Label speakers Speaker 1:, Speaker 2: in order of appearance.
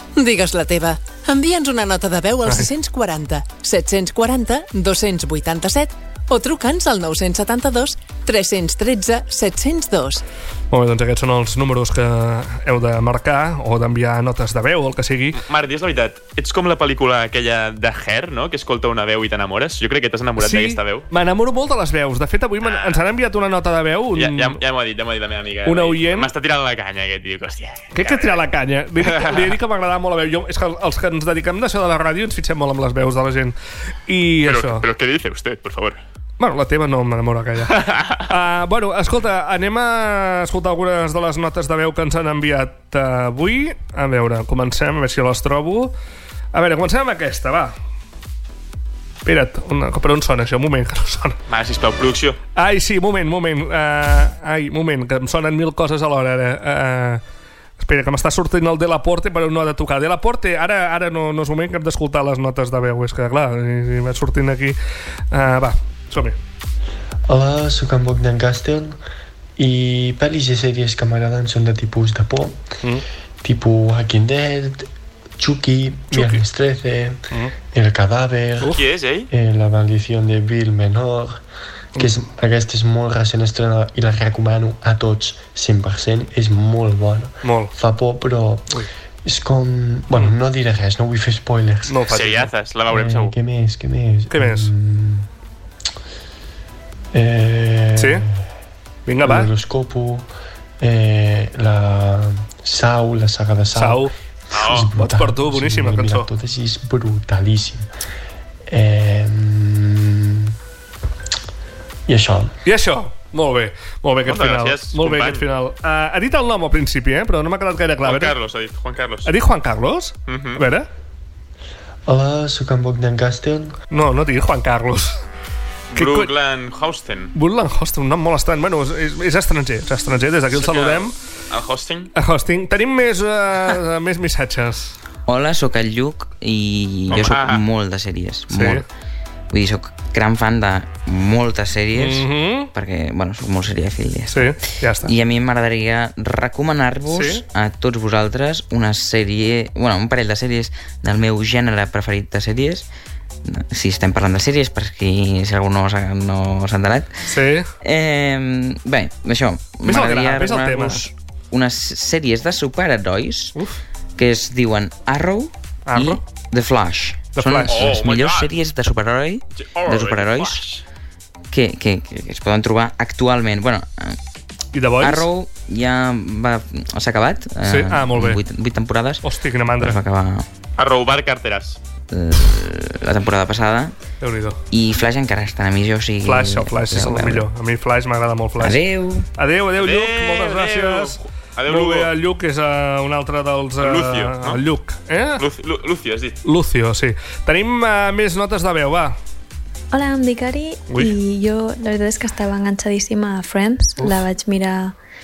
Speaker 1: Digues la teva. Envia'ns una nota de veu al 640 740 287 o truca'ns al 972 313 702.
Speaker 2: Molt bé, doncs aquests són els números que heu de marcar o d'enviar notes de veu, el que sigui.
Speaker 3: Marc, digues la veritat, ets com la pel·lícula aquella de Her, no?, que escolta una veu i t'enamores. Jo crec que t'has enamorat d'aquesta veu.
Speaker 2: m'enamoro molt de les veus. De fet, avui me- ens han enviat una nota de veu. Un...
Speaker 3: Ja, ja, ja m'ho ha dit, ja m'ho ha dit la meva amiga.
Speaker 2: Un
Speaker 3: M'ha dit,
Speaker 2: oient.
Speaker 3: M'està tirant la canya, aquest tio, que, hòstia.
Speaker 2: Crec que tirar la canya. Li, dic- li he dit que m'agradava molt la veu. Jo, és que els que ens dediquem d'això de la ràdio ens fitxem molt amb les veus de la gent. I
Speaker 3: Però,
Speaker 2: això...
Speaker 3: però què dice usted, por favor?
Speaker 2: Bueno, la teva no m'enamora gaire. uh, bueno, escolta, anem a escoltar algunes de les notes de veu que ens han enviat uh, avui. A veure, comencem, a veure si les trobo. A veure, comencem amb aquesta, va. Espera't, una, però on sona això? Un moment, que no sona.
Speaker 3: Marc, sisplau, producció.
Speaker 2: Ai, sí, moment, moment. Uh, ai, moment, que em sonen mil coses alhora, ara. Uh, espera, que m'està sortint el de la Porte, però no ha de tocar. De la Porte, ara, ara no, no és moment que hem d'escoltar les notes de veu. És que, clar, i- i va sortint aquí... Uh, va, som-hi.
Speaker 4: Hola, sóc en Bogdan Castel i pel·lis i sèries que m'agraden són de tipus de por, mm. tipus Hacking Dead, Chucky, Viernes 13,
Speaker 2: Mm.
Speaker 4: El Cadàver,
Speaker 3: Uf. Qui és, ell?
Speaker 4: eh, La Maldició de Bill Menor, que és,
Speaker 2: Mm.
Speaker 4: aquesta és molt recent estrenada i la recomano a tots 100%, és molt bona.
Speaker 2: Molt.
Speaker 4: Fa por, però
Speaker 2: Ui. Mm.
Speaker 4: és com... Bueno, no diré res, no vull fer spoilers.
Speaker 2: No ho facis.
Speaker 3: Seriazas, la veurem
Speaker 4: Eh,
Speaker 3: segur.
Speaker 4: Què més, què més?
Speaker 2: Què més?
Speaker 4: Mm. Eh...
Speaker 2: Sí? Vinga, va.
Speaker 4: L'horoscopo, eh, la Sau, la saga de Sau.
Speaker 2: Sau.
Speaker 4: És
Speaker 3: Oh,
Speaker 4: brutal.
Speaker 2: vots per tu, boníssima
Speaker 4: mira,
Speaker 2: cançó.
Speaker 4: Tot així és brutalíssim. Eh, mm, I això.
Speaker 2: I això. Molt bé, molt bé aquest
Speaker 3: Moltes
Speaker 2: final.
Speaker 3: gràcies,
Speaker 2: molt bé
Speaker 3: company.
Speaker 2: aquest final. Uh, ha dit el nom al principi, eh? però no m'ha quedat gaire clar. A
Speaker 3: Juan
Speaker 2: veure-
Speaker 3: Carlos, ha dit, Juan Carlos.
Speaker 2: Ha dit Juan Carlos?
Speaker 3: Mhm.
Speaker 2: A veure...
Speaker 4: Hola, sóc en Bogdan Castel.
Speaker 2: No, no digui Juan Carlos. Que co-
Speaker 3: Brooklyn Housten.
Speaker 2: Woodland Hosting, un nom molt estrany. Bueno, és- és, és estranger, és estranger. Des d'aquí el saludem.
Speaker 3: El hosting?
Speaker 2: A Hosting. Tenim més, uh, més missatges.
Speaker 5: Hola, sóc el Lluc i
Speaker 3: Home.
Speaker 5: jo sóc molt de sèries,
Speaker 2: Sí.
Speaker 5: molt. Vull dir, sóc gran fan de moltes sèries, mm
Speaker 2: Mhm.
Speaker 5: -hmm. perquè, bueno, sóc molt serièfil, ja.
Speaker 2: Sí, ja està.
Speaker 5: I a mi m'agradaria recomanar-vos
Speaker 2: Sí.
Speaker 5: sí? a tots vosaltres una sèrie, bueno, un parell de sèries del meu gènere preferit de sèries, si estem parlant de sèries, perquè si algú no s'ha no s'ha enterat.
Speaker 2: Sí.
Speaker 5: Eh, bé, això,
Speaker 2: Ves al gra,
Speaker 5: m'agradaria
Speaker 2: ves al tema.
Speaker 5: recomanar-vos unes sèries de superherois
Speaker 2: Uf.
Speaker 5: que es diuen Arrow,
Speaker 2: Arrow.
Speaker 5: i The Flash.
Speaker 2: The
Speaker 5: Són
Speaker 2: Flash.
Speaker 5: les
Speaker 3: Oh my
Speaker 5: millors
Speaker 3: God.
Speaker 5: sèries de superheroi de superherois
Speaker 3: Flash.
Speaker 5: que, que, que es poden trobar actualment. Bueno, eh,
Speaker 2: I de bois?
Speaker 5: Arrow ja va s'ha acabat. eh,
Speaker 2: Sí? Ah, molt bé.
Speaker 5: 8, 8 temporades.
Speaker 2: Hosti, quina
Speaker 5: Es va
Speaker 2: mandra.
Speaker 5: acabar
Speaker 3: A robar carteres.
Speaker 5: eh, la temporada passada.
Speaker 2: Déu-n'hi-do.
Speaker 5: I Flash encara està a millor, o sigui...
Speaker 2: Flash, el Flash és el
Speaker 5: podeu veure.
Speaker 2: millor. A mi Flash m'agrada molt Flash.
Speaker 5: Adeu!
Speaker 2: Adéu, adéu, Lluc.
Speaker 3: Adéu,
Speaker 2: Moltes
Speaker 3: adéu.
Speaker 2: gràcies.
Speaker 3: Adéu,
Speaker 2: Molt bé,
Speaker 3: Lugo.
Speaker 2: el Lluc és uh, un altre dels... Uh,
Speaker 3: Lucio, no?
Speaker 2: El Lluc. Eh?
Speaker 3: Luci- Lu- Lucio, has dit.
Speaker 2: Lucio, sí. Tenim uh, més notes de veu, va.
Speaker 6: Hola, em dic Ari
Speaker 2: Ui.
Speaker 6: i jo la veritat és que estava enganxadíssima a Friends. Uf. La vaig mirar